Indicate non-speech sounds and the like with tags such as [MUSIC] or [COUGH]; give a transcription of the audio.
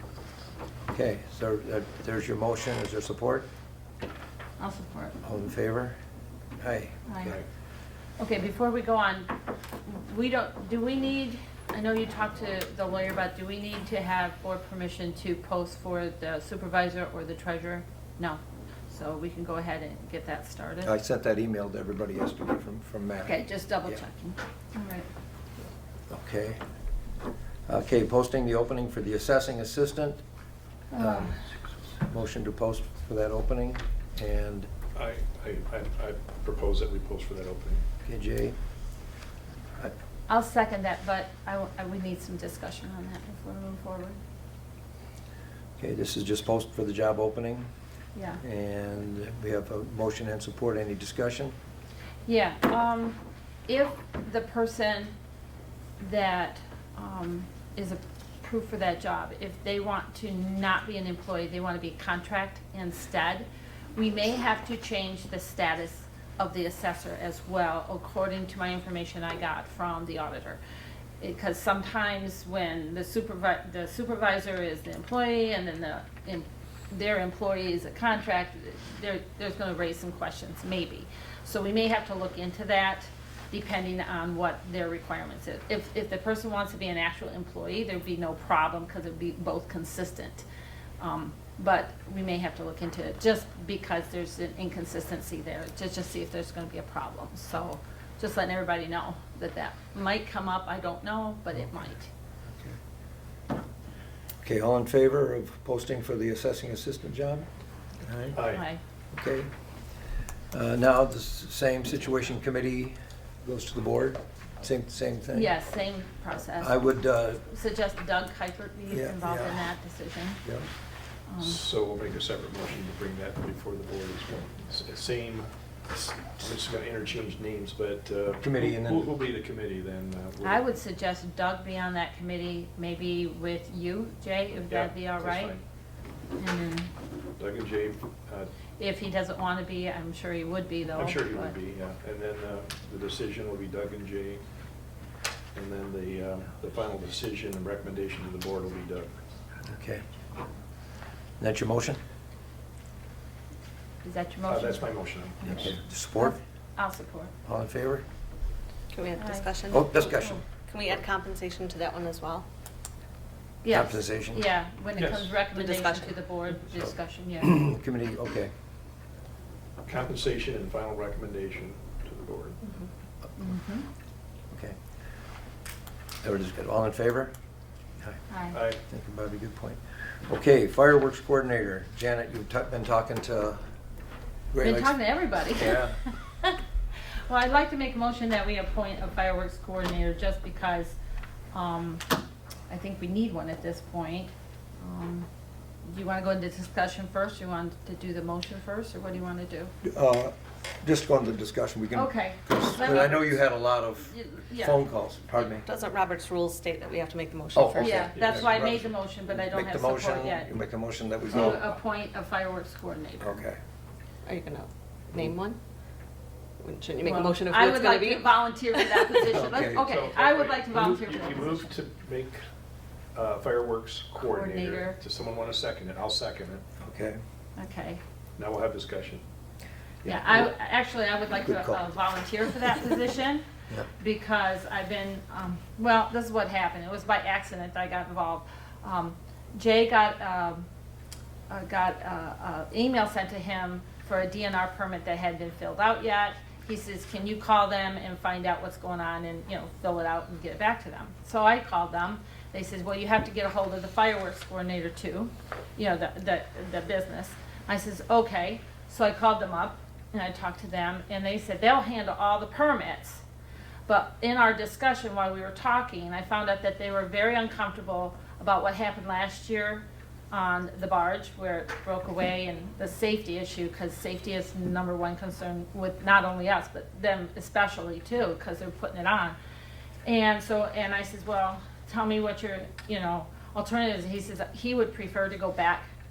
Okay, so uh, there's your motion, is there support? I'll support. All in favor? Aye. Aye. Okay. Okay, before we go on, we don't, do we need, I know you talked to the lawyer about, do we need to have board permission to post for the supervisor or the treasurer? No, so we can go ahead and get that started. I sent that email to everybody yesterday from, from Matt. Okay, just double Yeah. checking. All right. Okay. Okay, posting the opening for the assessing assistant. Uh. Um, Motion to post for that opening, and I, I, I- I propose that we post for that opening. okay, Jay. Uh, I- I'll second that, but I, w- I would need some discussion on that before we move forward. Okay, this is just post for the job opening, Yeah. and we have a motion and support, any discussion? Yeah, um, if the person that, um, is approved for that job, if they want to not be an employee, they wanna be a contract instead, we may have to change the status of the assessor as well, according to my information I got from the auditor. Because sometimes when the supervi- the supervisor is the employee and then the, em- their employee is a contract, there, there's gonna raise some questions, maybe. So we may have to look into that, depending on what their requirements is. If, if the person wants to be an actual employee, there'd be no problem, because it'd be both consistent. Um, But we may have to look into it, just because there's an inconsistency there, to just see if there's gonna be a problem. So, just letting everybody know that that might come up, I don't know, but it might. Okay, all in favor of posting for the assessing assistant job? Aye. Aye. Okay. Uh, Now, the s- same situation committee goes to the board, same, same thing? Yes, same process. I would, uh, Suggest Doug Kuipert be Yeah, involved in yeah. that decision. yeah, Um, So we'll make a separate motion to bring that before the board as well. S- Same, s- I'm just gonna interchange names, but. uh, Committee and then- Who will be the committee then? uh, we'll- I would suggest Doug be on that committee, maybe with you, Jay, if Yeah, that'd be all that's right. fine. And then Doug and Jay, uh, if he doesn't want to be, I'm sure he would be though. I'm sure you would but- be, yeah. And then uh, the decision will be Doug and Jay. And then the, uh, the final decision and recommendation to the board will be Doug. okay. That's your motion? Is that your Uh, motion? That's my motion. yes. Okay. Support? I'll support. All in favor? Can we have Aye. discussion? Oh, discussion. Can we add compensation to that one as well? Yes. Compensation? Yeah, when it Yes. comes recommendation discussion. to the board, So- discussion, [CLEARS THROAT] yeah. [CLEARS THROAT] Committee, okay. Compensation and final recommendation to the board. Mhm. Okay. Everybody's good. All in favor? Aye. Aye. Aye. Thank you, Bobby. Good point. Okay, fireworks coordinator. Janet, you've ta- been talking to Great Been Lakes. talking to everybody. [LAUGHS] Yeah. Well, I'd like to make a motion that we appoint a fireworks coordinator just because, um, I think we need one at this point. Um, Do you wanna go into discussion first? You want to do the motion first, or what do you wanna do? Uh, Just going to discussion, we can. Okay. Because I know you had a lot of Y- yeah. phone calls, pardon me. Doesn't Robert's rules state that we have to make the motion Oh, first? Yeah, okay. that's why I made the Right. motion, but I don't Make the have support motion- yet. Oh, You make a motion that we go. To appoint a fireworks coordinator. Okay. Are you gonna name one? Wouldn't- Shouldn't you make a Well, motion of who it's gonna I would be? like to volunteer [LAUGHS] for that position. Let's- Okay. Okay, So, I would wait, like to you- volunteer for you- that You position. moved to make uh, fireworks coordinator. Coordinator. Does someone want to second it? I'll second it. Okay. Okay. Now we'll have discussion. Yeah, I, actually, I would like to Good call. uh, volunteer for that position Yeah. because I've been, um, well, this is what happened. It was by accident I got involved. Um, Jay got, um, uh, got an email sent to him for a DNR permit that hadn't been filled out yet. He says, can you call them and find out what's going on and, you know, fill it out and get it back to them? So I called them. They said, well, you have to get a hold of the fireworks coordinator too, you know, the, the, the business. I says, okay. So I called them up and I talked to them and they said, they'll handle all the permits. But in our discussion while we were talking, I found out that they were very uncomfortable about what happened last year on the barge where it broke away and the safety issue, because safety is number one concern with not only us, but them especially too, because they're putting it on. And so, and I says, well, tell me what your, you know, alternatives. He says he would prefer to go back